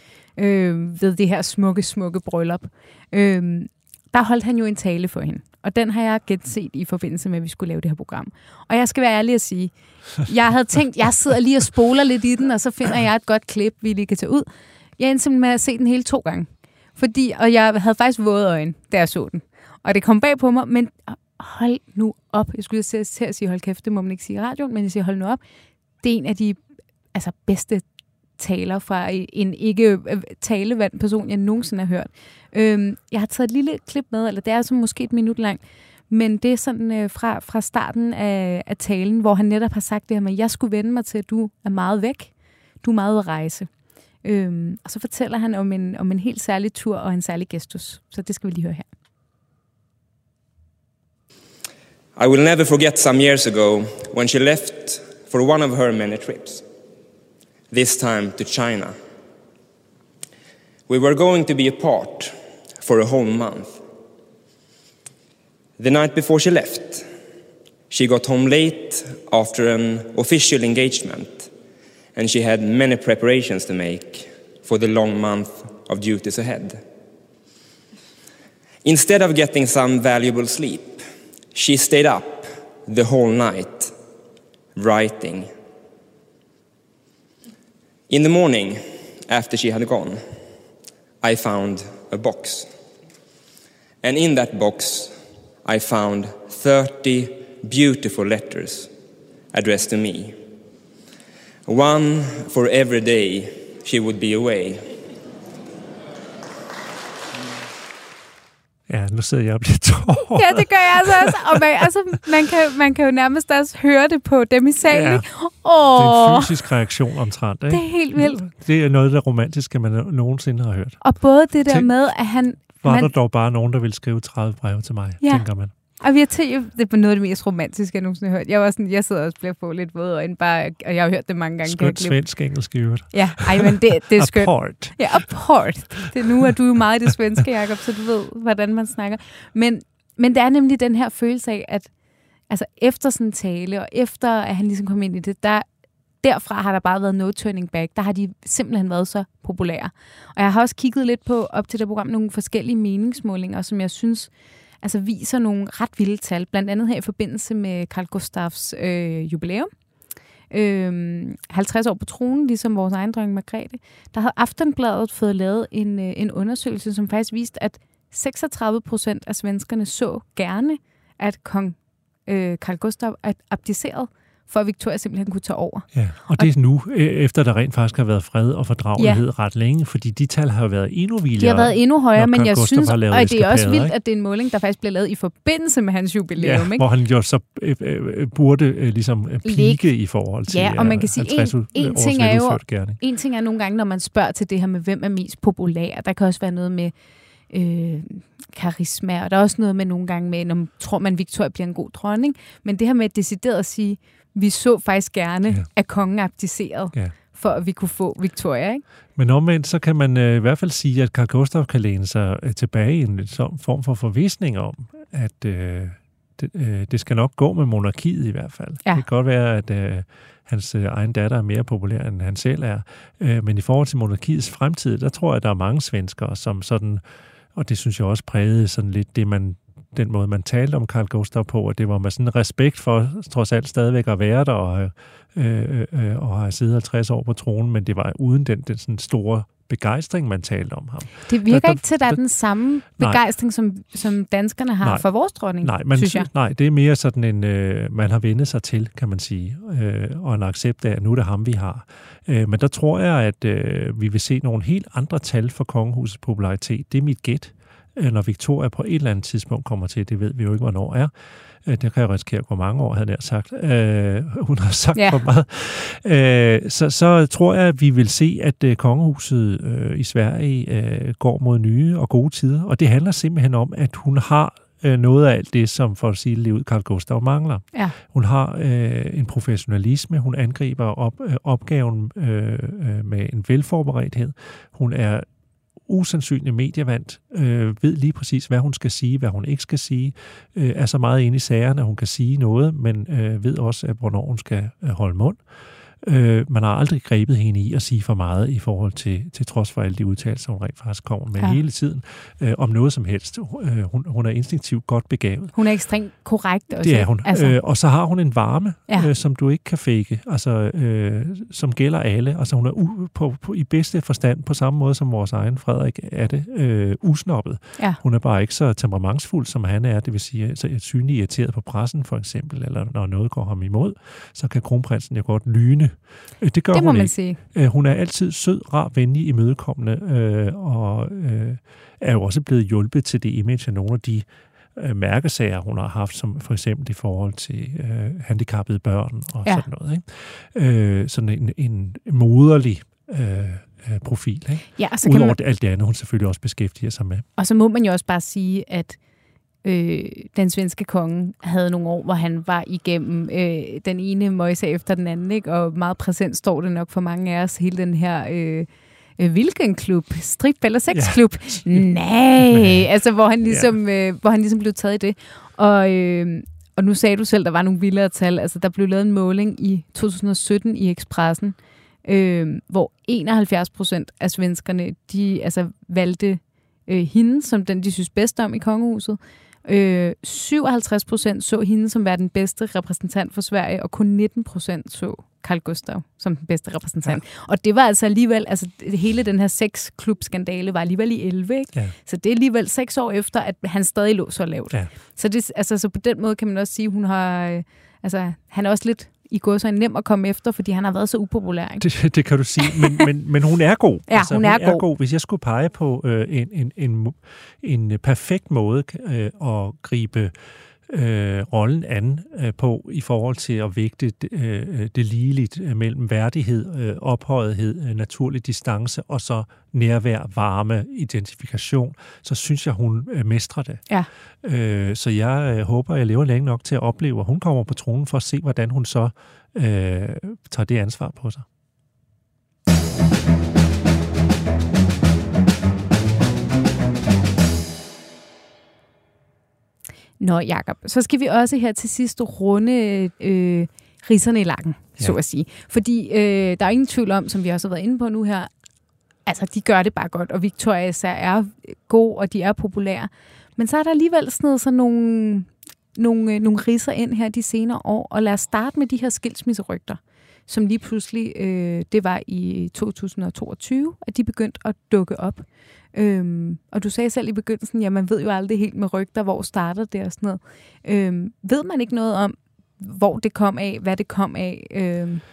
øh, ved det her smukke, smukke bryllup, øh, der holdt han jo en tale for hende. Og den har jeg genset i forbindelse med, at vi skulle lave det her program. Og jeg skal være ærlig at sige, jeg havde tænkt, jeg sidder lige og spoler lidt i den, og så finder jeg et godt klip, vi lige kan tage ud. Jeg endte simpelthen med at se den hele to gange. Fordi, og jeg havde faktisk våde øjne, da jeg så den. Og det kom bag på mig, men hold nu op. Jeg skulle til at sige, hold kæft, det må man ikke sige i radioen, men jeg siger, hold nu op. Det er en af de altså, bedste taler fra en ikke øh, talevand person, jeg nogensinde har hørt. Øhm, jeg har taget et lille klip med, eller det er som måske et minut langt, men det er sådan øh, fra, fra starten af, af talen, hvor han netop har sagt det her med, at jeg skulle vende mig til, at du er meget væk. Du er meget at rejse. Øhm, og så fortæller han om en, om en helt særlig tur og en særlig gestus. Så det skal vi lige høre her. I will never forget some years ago when she left for one of her many trips, this time to China. We were going to be apart for a whole month. The night before she left, she got home late after an official engagement, and she had many preparations to make for the long month of duties ahead. Instead of getting some valuable sleep, she stayed up the whole night writing. In the morning, after she had gone, I found a box. And in that box, I found 30 beautiful letters addressed to me. One for every day she would be away. Ja, nu sidder jeg og bliver tår. Ja, det gør jeg altså også. Og man, altså, man, kan, man kan jo nærmest også høre det på dem i salen. Ja. Oh. Det er en fysisk reaktion omtrent. Ikke? Det er helt vildt. Det er noget af det romantiske, man nogensinde hørt. Og både det der Tænk, med, at han... Var man, der dog bare nogen, der ville skrive 30 breve til mig, ja. tænker man. Og vi har til, det er noget af det mest romantiske, jeg nogensinde har hørt. Jeg, var sådan, jeg sidder også og på lidt våd øjne, bare, og jeg har hørt det mange gange. Skønt svensk engelsk i øvrigt. Ja, ej, men det, det er skønt. Apport. Ja, apport. Det, nu er du jo meget i det svenske, Jacob, så du ved, hvordan man snakker. Men, men det er nemlig den her følelse af, at altså efter sådan en tale, og efter at han ligesom kom ind i det, der, derfra har der bare været no turning back. Der har de simpelthen været så populære. Og jeg har også kigget lidt på, op til det program, nogle forskellige meningsmålinger, som jeg synes altså viser nogle ret vilde tal. Blandt andet her i forbindelse med Carl Gustafs øh, jubilæum. Øh, 50 år på tronen, ligesom vores egen dronning Margrethe. Der havde Aftenbladet fået lavet en, øh, en undersøgelse, som faktisk viste, at 36 procent af svenskerne så gerne, at kong øh, Carl Gustaf abdicerede for at Victoria simpelthen kunne tage over. Ja, og det er nu, øh, efter der rent faktisk har været fred og fordragelighed ja. ret længe, fordi de tal har været endnu vildere. De har været endnu højere, men jeg synes, og det er også vildt, ikke? at det er en måling, der faktisk blev lavet i forbindelse med hans jubilæum. Ja, ikke? hvor han jo så øh, øh, burde øh, ligesom pike i forhold til Ja, og man kan sige, en, en ting er jo, en ting er nogle gange, når man spørger til det her med, hvem er mest populær, der kan også være noget med, øh, karisma, og der er også noget med nogle gange med, man tror man, Victoria bliver en god dronning, men det her med at decideret at sige, vi så faktisk gerne, ja. at kongen abdicerede, ja. for at vi kunne få Victoria. Ikke? Men omvendt, så kan man øh, i hvert fald sige, at Carl Gustav kan læne sig øh, tilbage i en form for forvisning om, at øh, det, øh, det skal nok gå med monarkiet i hvert fald. Ja. Det kan godt være, at øh, hans øh, egen datter er mere populær, end han selv er. Øh, men i forhold til monarkiets fremtid, der tror jeg, at der er mange svenskere, som sådan, og det synes jeg også prægede sådan lidt det, man den måde, man talte om Carl Gustav på, og det var med sådan respekt for trods alt stadigvæk at være der og, øh, øh, øh og have siddet 50 år på tronen, men det var uden den, den sådan store begejstring, man talte om ham. Det virker der, ikke til, at der er den samme begejstring, som, som danskerne har nej, for vores dronning, nej, man, synes jeg. Nej, det er mere sådan en, øh, man har vendet sig til, kan man sige, øh, og en accept af, at nu er det ham, vi har. Øh, men der tror jeg, at øh, vi vil se nogle helt andre tal for kongehusets popularitet. Det er mit gæt. Når Victoria på et eller andet tidspunkt kommer til, det ved vi jo ikke, hvornår er. Øh, det kan jo risikere at gå mange år, havde jeg sagt. Øh, hun har sagt ja. for meget. Øh, så, så tror jeg, at vi vil se, at øh, kongehuset øh, i Sverige øh, går mod nye og gode tider. Og det handler simpelthen om, at hun har øh, noget af alt det, som for at sige ud, Carl Gustav mangler. Ja. Hun har øh, en professionalisme, hun angriber op, øh, opgaven øh, øh, med en velforberedthed. Hun er usandsynlig medievandt, øh, ved lige præcis, hvad hun skal sige, hvad hun ikke skal sige, øh, er så meget inde i sagerne, at hun kan sige noget, men øh, ved også, at hvornår hun skal øh, holde mund. Øh, man har aldrig grebet hende i at sige for meget i forhold til, til trods for alle de udtalelser, hun rent faktisk kommer med ja. hele tiden, øh, om noget som helst. Øh, hun, hun er instinktivt godt begavet. Hun er ekstremt korrekt også. Det er hun. Altså. Øh, og så har hun en varme, ja. øh, som du ikke kan fake, altså, øh, som gælder alle. Altså hun er u- på, på, i bedste forstand, på samme måde som vores egen Frederik er det, øh, usnoppet. Ja. Hun er bare ikke så temperamentsfuld, som han er. Det vil sige, så synligt irriteret på pressen for eksempel, eller når noget går ham imod, så kan kronprinsen jo godt lyne Øh, det gør det må hun man ikke. sige. Øh, hun er altid sød, rar, venlig, imødekommende, øh, og øh, er jo også blevet hjulpet til det image af nogle af de øh, mærkesager, hun har haft, som for eksempel i forhold til øh, handicappede børn og ja. sådan noget. Ikke? Øh, sådan en, en moderlig øh, profil. Ikke? Ja, så Udover man... alt det andet, hun selvfølgelig også beskæftiger sig med. Og så må man jo også bare sige, at øh, den svenske konge havde nogle år, hvor han var igennem øh, den ene møjse efter den anden, ikke? og meget præsent står det nok for mange af os, hele den her... Øh, øh hvilken klub? Strip eller sexklub? Ja. Nej! altså, hvor han, ligesom, ja. øh, hvor han ligesom blev taget i det. Og, øh, og nu sagde du selv, der var nogle vildere tal. Altså, der blev lavet en måling i 2017 i Expressen, øh, hvor 71 procent af svenskerne, de altså, valgte øh, hende som den, de synes bedst om i kongehuset. Øh, 57 procent så hende som være den bedste repræsentant for Sverige, og kun 19 procent så Carl Gustav som den bedste repræsentant. Ja. Og det var altså alligevel, altså hele den her sexklub-skandale var alligevel i 11, ikke? Ja. Så det er alligevel seks år efter, at han stadig lå så lavt. Ja. Så, det, altså, så på den måde kan man også sige, hun har, øh, altså, han er også lidt i går så nem at komme efter, fordi han har været så upopulær. Ikke? Det, det kan du sige, men, men, men hun er god. Ja, altså, hun, er, hun er god. god. Hvis jeg skulle pege på øh, en, en, en, en perfekt måde øh, at gribe øh, rollen an øh, på i forhold til at vægte øh, det ligeligt øh, mellem værdighed, øh, ophøjethed, øh, naturlig distance og så nærvær, varme, identifikation, så synes jeg, hun øh, mestrer det. Ja. Øh, så jeg øh, håber, jeg lever længe nok til at opleve, at hun kommer på tronen for at se, hvordan hun så øh, tager det ansvar på sig. Nå, Jacob, så skal vi også her til sidst runde øh, riserne i lakken, ja. så at sige. Fordi øh, der er ingen tvivl om, som vi også har været inde på nu her, altså de gør det bare godt, og Victoria især er god, og de er populære. Men så er der alligevel sådan sådan nogle, nogle, øh, nogle riser ind her de senere år, og lad os starte med de her skilsmisserygter, som lige pludselig, øh, det var i 2022, at de begyndte at dukke op. Øhm, og du sagde selv i begyndelsen, ja, man ved jo aldrig helt med rygter, hvor starter det og sådan noget. Øhm, ved man ikke noget om, hvor det kom af, hvad det kom af? Øhm.